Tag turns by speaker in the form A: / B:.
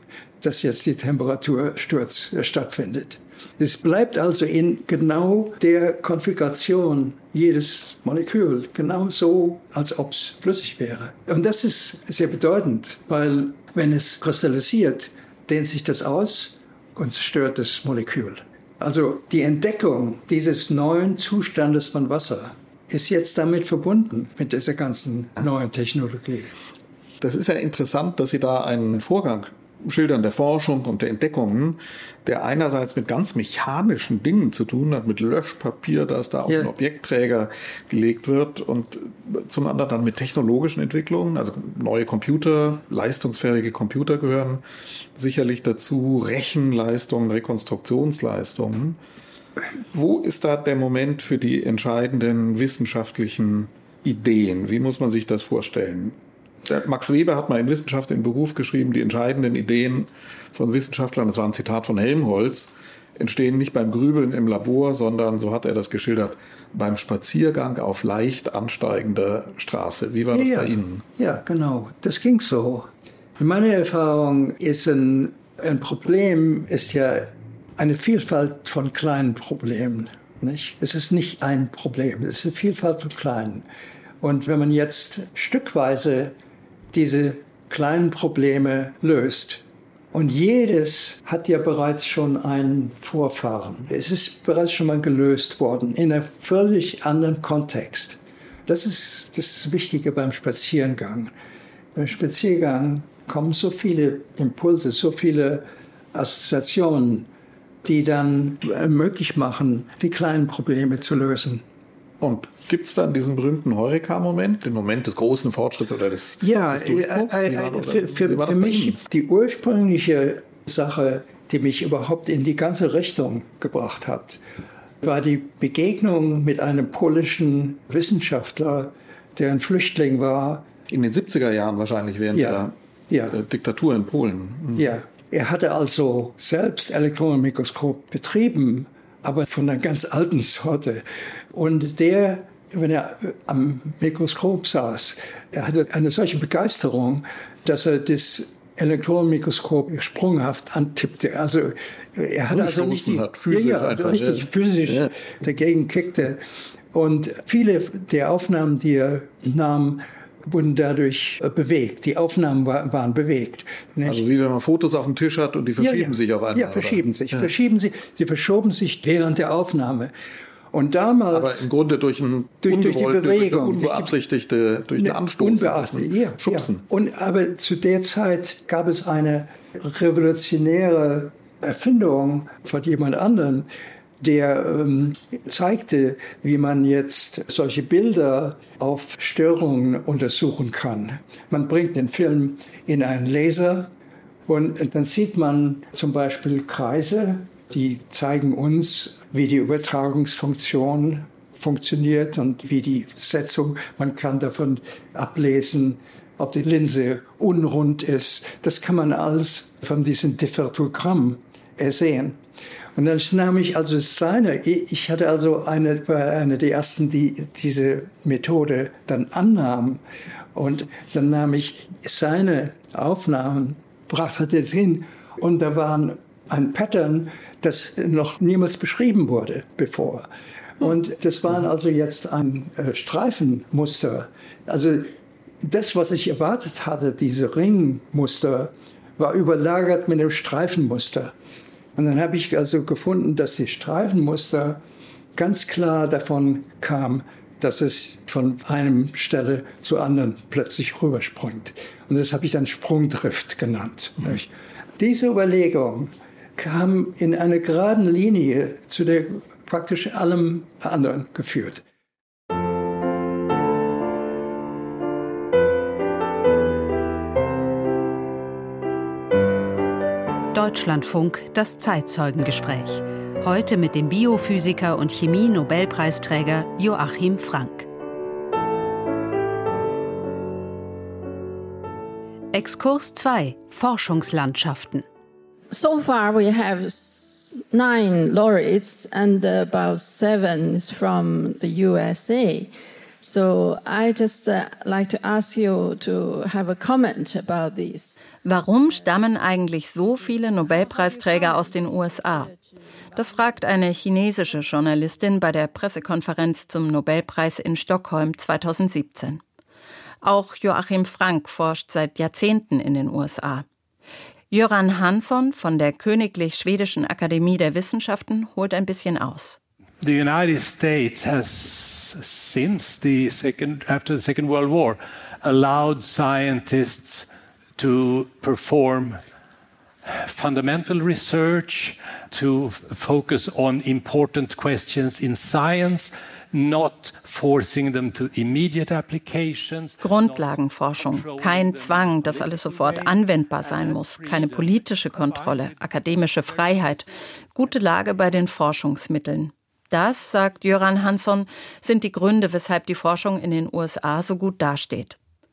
A: dass jetzt die Temperatursturz stattfindet. Es bleibt also in genau der Konfiguration jedes Molekül, genau so, als ob es flüssig wäre. Und das ist sehr bedeutend, weil wenn es kristallisiert, dehnt sich das aus und zerstört das Molekül. Also die Entdeckung dieses neuen Zustandes von Wasser ist jetzt damit verbunden, mit dieser ganzen neuen Technologie.
B: Das ist ja interessant, dass Sie da einen Vorgang Schildern der Forschung und der Entdeckungen, der einerseits mit ganz mechanischen Dingen zu tun hat, mit Löschpapier, das da auf ja. einen Objektträger gelegt wird und zum anderen dann mit technologischen Entwicklungen, also neue Computer, leistungsfähige Computer gehören sicherlich dazu, Rechenleistungen, Rekonstruktionsleistungen. Wo ist da der Moment für die entscheidenden wissenschaftlichen Ideen? Wie muss man sich das vorstellen? Max Weber hat mal in Wissenschaft im Beruf geschrieben, die entscheidenden Ideen von Wissenschaftlern, das war ein Zitat von Helmholtz, entstehen nicht beim Grübeln im Labor, sondern, so hat er das geschildert, beim Spaziergang auf leicht ansteigender Straße. Wie war das
A: ja,
B: bei Ihnen?
A: Ja, genau. Das ging so. Meine Erfahrung ist, ein, ein Problem ist ja eine Vielfalt von kleinen Problemen. Nicht? Es ist nicht ein Problem, es ist eine Vielfalt von kleinen. Und wenn man jetzt stückweise diese kleinen Probleme löst, und jedes hat ja bereits schon einen Vorfahren. Es ist bereits schon mal gelöst worden in einem völlig anderen Kontext. Das ist das Wichtige beim Spaziergang. Beim Spaziergang kommen so viele Impulse, so viele Assoziationen, die dann möglich machen, die kleinen Probleme zu lösen.
B: Und gibt es dann diesen berühmten Heureka-Moment, den Moment des großen Fortschritts oder des,
A: ja,
B: des Durchbruchs?
A: Äh, äh, für, für, für mich die ursprüngliche Sache, die mich überhaupt in die ganze Richtung gebracht hat, war die Begegnung mit einem polnischen Wissenschaftler, der ein Flüchtling war.
B: In den 70er Jahren wahrscheinlich während
A: ja,
B: der
A: ja.
B: Äh, Diktatur in Polen.
A: Mhm. Ja, er hatte also selbst Elektronenmikroskop betrieben, aber von einer ganz alten Sorte. Und der, wenn er am Mikroskop saß, er hatte eine solche Begeisterung, dass er das Elektronenmikroskop sprunghaft antippte. Also er hatte also nicht die,
B: hat, physisch
A: ja,
B: einfach,
A: richtig
B: ja.
A: physisch
B: Ja.
A: dagegen kickte. Und viele der Aufnahmen, die er nahm, wurden dadurch äh, bewegt. Die Aufnahmen war, waren bewegt. nicht?
B: Also wie wenn man Fotos auf dem Tisch hat und die verschieben
A: ja, ja.
B: sich auf einmal.
A: Ja,
B: oder?
A: verschieben sich.
B: Ja.
A: Verschieben sie, die verschoben sich während der Aufnahme. Und damals.
B: Aber im Grunde durch ein
A: Durch- durch die Bewegung,
B: durch eine unbeabsichtigte, durch
A: Ne,
B: eine Anstoß.
A: Unbeachtet, ja,
B: Schubsen.
A: Ja. Und, aber zu der Zeit gab es eine revolutionäre Erfindung von jemand anderem, der ähm, zeigte, wie man jetzt solche Bilder auf Störungen untersuchen kann. Man bringt den Film in einen Laser und dann sieht man zum Beispiel Kreise, die zeigen uns, wie die Übertragungsfunktion funktioniert und wie die Setzung, man kann davon ablesen, ob die Linse unrund ist. Das kann man alles von diesem Differtogramm ersehen. Und dann nahm ich also seine, ich hatte also eine, war eine der ersten, die diese Methode dann annahm. Und dann nahm ich seine Aufnahmen, brachte das hin und da waren ein Pattern, das noch niemals beschrieben wurde bevor. Und das waren also jetzt ein äh, Streifenmuster. Also das, was ich erwartet hatte, diese Ringmuster, war überlagert mit einem Streifenmuster. Und dann habe ich also gefunden, dass die Streifenmuster ganz klar davon kam, dass es von einem Stelle zur anderen plötzlich rüberspringt. Und das habe ich dann Sprungdrift genannt. nicht? Diese Überlegung kam in einer geraden Linie, zu der praktisch allem anderen geführt.
C: Deutschlandfunk, das Zeitzeugengespräch. Heute mit dem Biophysiker und Chemie-Nobelpreisträger Joachim Frank. Exkurs 2 Forschungslandschaften.
D: So far, we have nine laureates, and about seven is from the USA. So I just uh, like to ask you to have a comment about these.
E: Warum stammen eigentlich so viele Nobelpreisträger aus den USA? Das fragt eine chinesische Journalistin bei der Pressekonferenz zum Nobelpreis in Stockholm 2017. Auch Joachim Frank forscht seit Jahrzehnten in den USA. Jöran Hansson von der Königlich Schwedischen Akademie der Wissenschaften holt ein bisschen aus.
F: The United States has, since the second, after the Second World War, allowed scientists to perform fundamental research, to focus on important questions in science, not forcing them to immediate applications.
E: Grundlagenforschung, kein Zwang, dass alles sofort anwendbar sein muss, keine politische Kontrolle, akademische Freiheit, gute Lage bei den Forschungsmitteln. Das, sagt Jöran Hansson, sind die Gründe, weshalb die Forschung in den USA so gut dasteht.